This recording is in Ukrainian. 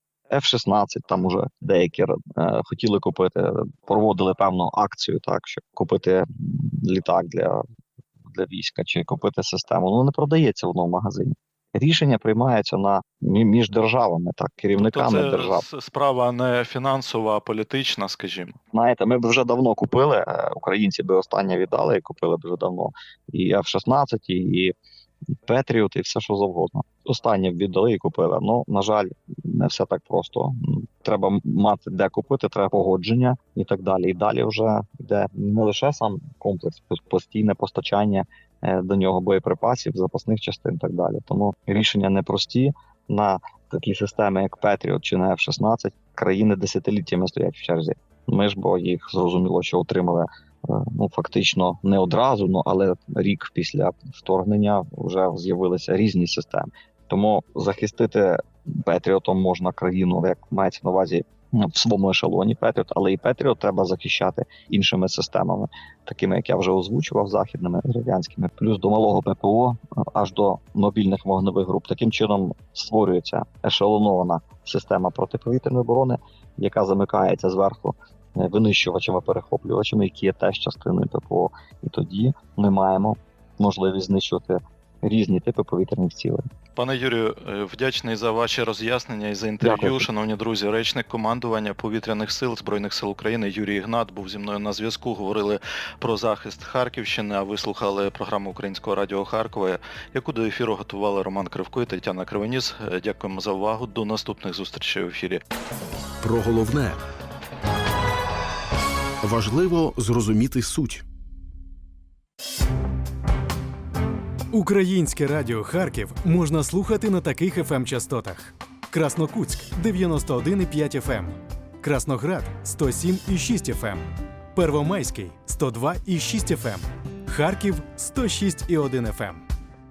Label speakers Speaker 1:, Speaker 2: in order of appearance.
Speaker 1: F-16, там уже деякі е, хотіли купити, проводили певну акцію, так, щоб купити літак для, для війська чи купити систему. Ну не продається воно в магазині. Рішення приймаються на між державами, так, керівниками
Speaker 2: тобто це
Speaker 1: держав.
Speaker 2: справа не фінансова, а політична, скажімо.
Speaker 1: Знаєте, ми б вже давно купили. е, Українці би останнє віддали і купили б вже давно. І F-16, і, Петріот, і все що завгодно. Останнє б віддали і купили. Ну, на жаль, не все так просто. Треба мати де купити, треба погодження і так далі. І далі вже йде не лише сам комплекс, постійне постачання до нього боєприпасів, запасних частин і так далі. Тому рішення непрості на такі системи, як Петріот чи на F-16, країни десятиліттями стоять в черзі. Ми ж бо їх зрозуміло, що отримали е, ну фактично не одразу, ну але рік після вторгнення вже з'явилися різні системи. Тому захистити Петріотом можна країну, як мається на увазі в своєму ешелоні Петріот, але і Петріот треба захищати іншими системами, такими як я вже озвучував, західними радянськими, плюс до малого ППО аж до мобільних вогневих груп. Таким чином створюється ешелонована система протиповітряної оборони, яка замикається зверху е, винищувачами, перехоплювачами, які є теж частиною ППО. І тоді ми маємо можливість знищувати різні типи повітряних цілей.
Speaker 2: Пане Юрію, е, вдячний за ваші роз'яснення і за інтерв'ю.
Speaker 1: Дякую.
Speaker 2: Шановні друзі, речник командування повітряних сил збройних сил України Юрій Ігнат був зі мною на зв'язку. Говорили про захист Харківщини. А ви слухали програму Українського радіо Харкова, яку до ефіру готували Роман Кривко і Тетяна Кривоніс. Е, Дякуємо за увагу. До наступних зустрічей в ефірі.
Speaker 3: Про головне важливо зрозуміти суть.
Speaker 4: Українське радіо Харків можна слухати на таких fm частотах: Краснокутськ 91,5 FM, Красноград 107,6 FM, Первомайський 102,6 FM, Харків 106,1 FM.